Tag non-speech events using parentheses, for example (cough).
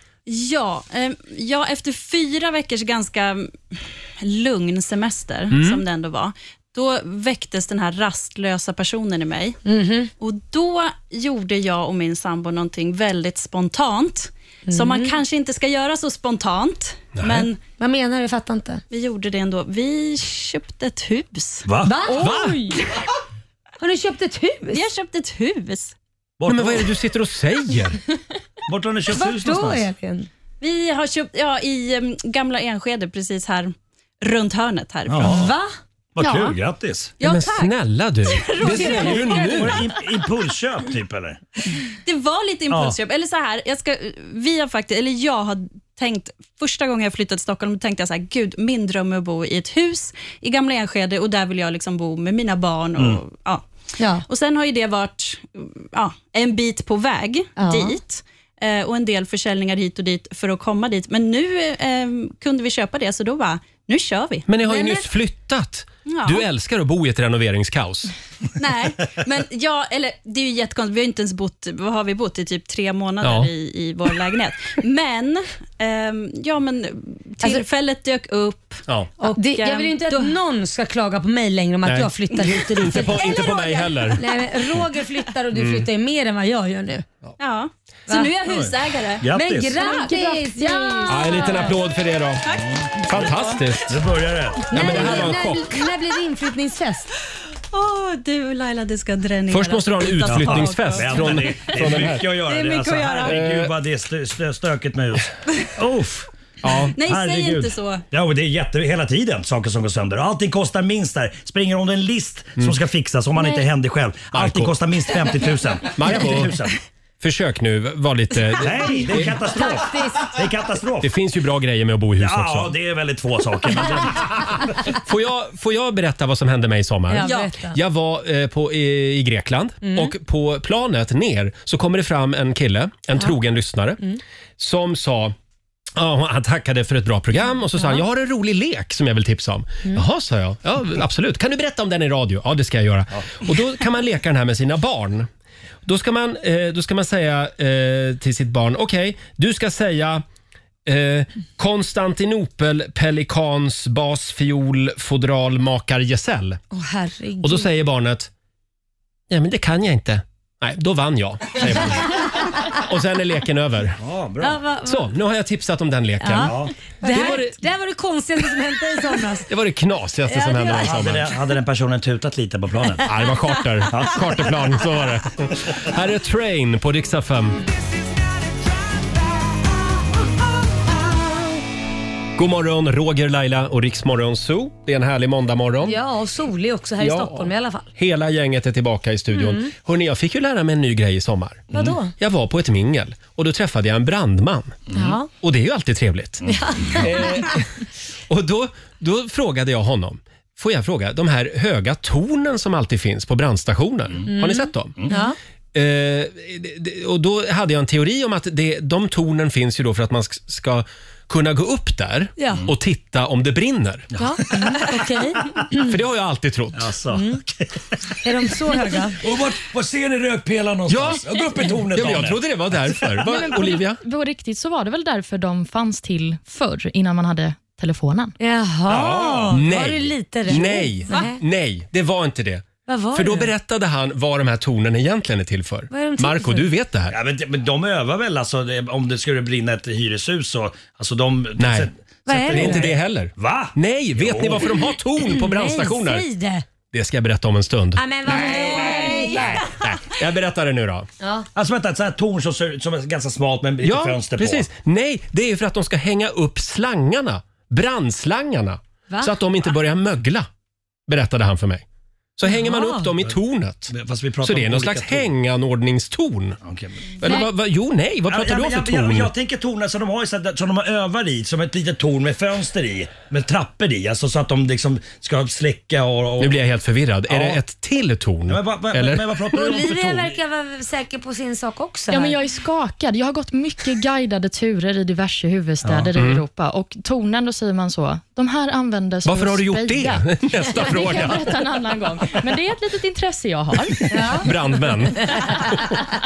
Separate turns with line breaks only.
Ja, eh, ja, efter fyra veckors ganska lugn semester, som det ändå var, då väcktes den här rastlösa personen i mig. Och Då gjorde jag och min sambo någonting väldigt spontant, som man kanske inte ska göra så spontant, men
Vad menar du? Jag fattar inte.
vi gjorde det ändå. Vi köpte ett hus.
Va?
Va? Har ni köpt ett hus?
Vi har köpt ett hus.
Vart,
Nej, men vad är det du sitter och säger?
vart har ni köpt hus
Vart då
någonstans?
Elin?
Vi har köpt ja, i em, gamla Enskede, precis här runt hörnet härifrån.
Ja,
Va?
vad kul,
Ja.
grattis.
Ja,
men
tack.
(laughs)
snälla du. Det säger du
Var
nu.
det im- impulsköp typ eller?
Det var lite impulsköp. Eller så här, jag, ska, vi har faktiskt, eller jag har tänkt, första gången jag flyttade till Stockholm tänkte jag så här, gud, min dröm är att bo i ett hus i Gamla Enskede och där vill jag liksom bo med mina barn. Och,
Mm.
ja. och Sen har ju det varit ja, en bit på väg
Ja.
dit eh, och en del försäljningar hit och dit för att komma dit. Men nu eh, kunde vi köpa det, så då bara, nu kör vi.
Men ni har ju
Eller-
nyss flyttat.
Ja.
Du älskar att bo i ett renoveringskaos.
Nej, men ja, eller det är ju jättekonstigt. Vi har inte ens bott, vad har vi bott i? Typ tre månader
Ja.
i, i vår lägenhet. Men, ehm, ja men tillfället dök upp.
Ja.
Och,
Alltså,
ehm,
det, jag vill ju inte att någon ska klaga på mig längre om att
Nej.
jag flyttar hit och dit.
Inte på-
Eller
inte på
Roger.
mig heller.
Nej, men Roger flyttar och du
Mm.
flyttar ju mer än vad jag gör nu.
Ja. Så
Va?
nu är jag husägare.
Grattis.
Men grattis! Ja!
Ja, en liten applåd för det då. Fantastiskt.
Nu börjar det.
Ja, men det här var en chock.
när, när blir det inflyttningsfest?
Åh, du Laila, det ska dränera.
Först måste du ha en utflyttningsfest
Ja,
från,
det är- det
från den
är
här.
mycket att göra.
Det är mycket
alltså,
att göra.
Herregud vad det är stö- stö- stökigt med
(laughs)
hus. Uff.
Ja.
Nej, säg inte så.
Ja, och det är jätte, hela tiden saker som går sönder. Allting kostar minst där. Springer om en list
Mm.
som ska fixas om man
Nej.
inte händer själv. Allting kostar minst 50 000. 50
(laughs) Marco,
000.
försök nu. Var lite...
Nej, det är katastrof. Det är katastrof.
Det finns ju bra grejer med att bo i hus
Ja,
också.
det är väldigt få saker. Men
Får jag, får jag berätta vad som hände mig i sommar?
Ja, berätta.
Jag var eh, på, i, i Grekland
Mm.
och på planet ner så kommer det fram en kille, en trogen lyssnare, som sa Ja, han tackade för ett bra program och så sa han “Jag har en rolig lek som jag vill tipsa om”. Jaha, sa jag. Ja, absolut. Kan du berätta om den i radio? Ja, det ska jag göra. Och då kan man leka den här med sina barn. Då ska man, eh, då ska man säga eh, till sitt barn, okej, du ska säga eh, Konstantinopel, pelikans, bas, fiol, fodral, makar, gesell.
Åh herregud.
Och då säger barnet, nej men det kan jag inte. Nej, då vann jag, säger man. Och sen är leken över.
Ja,
bra. Ja, va- va-
Så, nu har jag tipsat om den leken.
Ja. Det,
Det
här,
var
det... här var det konstigaste som hände i somras.
Det var det knasigaste
Ja,
som
det
hände
var
den
det.
hade, den,
sommaren.
hade den personen tutat lite på planen?
Ja, det var charter. Charterplan, så var det. Här är Train på riksdag 5. God morgon, Roger, Laila och Riksmorgon Zoo. Det är en härlig måndagmorgon.
Ja, och solig också här i
Ja.
Stockholm i alla fall.
Hela gänget är tillbaka i studion.
Mm.
Hörrni, jag fick ju lära mig en ny grej i sommar. Mm.
Vadå?
Jag var på ett mingel och då träffade jag en brandman.
Mm. Ja.
Och det är ju alltid trevligt. Eh, och då, då frågade jag honom, får jag fråga, de här höga tornen som alltid finns på brandstationer, har ni sett dem?
Mm. Ja.
Eh, det- det- och då hade jag en teori om att det, de tornen finns ju då för att man sk- ska kunna gå upp där Mm.
Ja.
och titta om det brinner.
Ja, mm, okej. Mm.
För det har jag alltid trott.
Är de så höga?
Och vart, var ser ni rökpelaren någonstans? Ja, gå upp i tornet
Ja, men jag
Daniel.
trodde det
(laughs)
var därför. Va,
Nej, men på,
Olivia?
ri- på riktigt så var det väl därför de fanns till förr, innan man hade telefonen.
Jaha,
Ah, nej.
var det lite rätt?
Nej.
Va?
Nej, det var inte det.
Vad var
för då
det?
berättade han vad de här tornen egentligen är till för.
Vad är de till
Marco,
för?
du vet det här.
Ja, men, de- men de övar väl alltså, det- om det skulle brinna ett hyreshus så, alltså de...
Nej.
sätt-
Vad är
sätter
det?
ihop-
Det är inte det heller.
Va?
Nej, vet
Jo.
ni varför de har torn på brandstationer?
Nej, säg det.
Det ska jag berätta om en stund.
Ja, men vad nej, nej.
Nej, jag berättar det nu då.
Ja.
Alltså vänta, ett sånt här torn som, ser ut som är ganska smalt med lite
Ja,
fönster
precis.
på.
Nej, det är ju för att de ska hänga upp slangarna. Brandslangarna.
Va?
Så att de inte börjar mögla. Berättade han för mig. Så hänger man
Jaha.
upp dem i tornet.
Eh, Fast vi pratar
Så det är
om
någon
olika
slags
torn.
hänganordningstorn.
Okej, men-
Eller vad, vad, jo, nej, vad
Ja,
pratar
ja,
du om
men
för
jag,
torn?
Jag, jag tänker tornen som de har, i så här- som de övar i, som ett litet torn med fönster i. Med trappor i, alltså så att de liksom ska släcka och... och
Nu blir jag helt förvirrad. Är
Ja.
det ett till torn?
Ja, men vad- vad-
Eller?
men vad pratar du om för
Olivia
torn?
verkar vara säker på sin sak också.
Ja,
här.
men jag är skakad. Jag har gått mycket guidade turer i diverse huvudstäder
Ja.
i
Mm.
Europa och tornen, då säger man så. De här användes
Varför
för
har du gjort
speja.
det? (laughs) Nästa
Det kan jag
fråga.
berätta en annan gång. Men det är ett litet intresse
(laughs)
jag har.
Brandmän.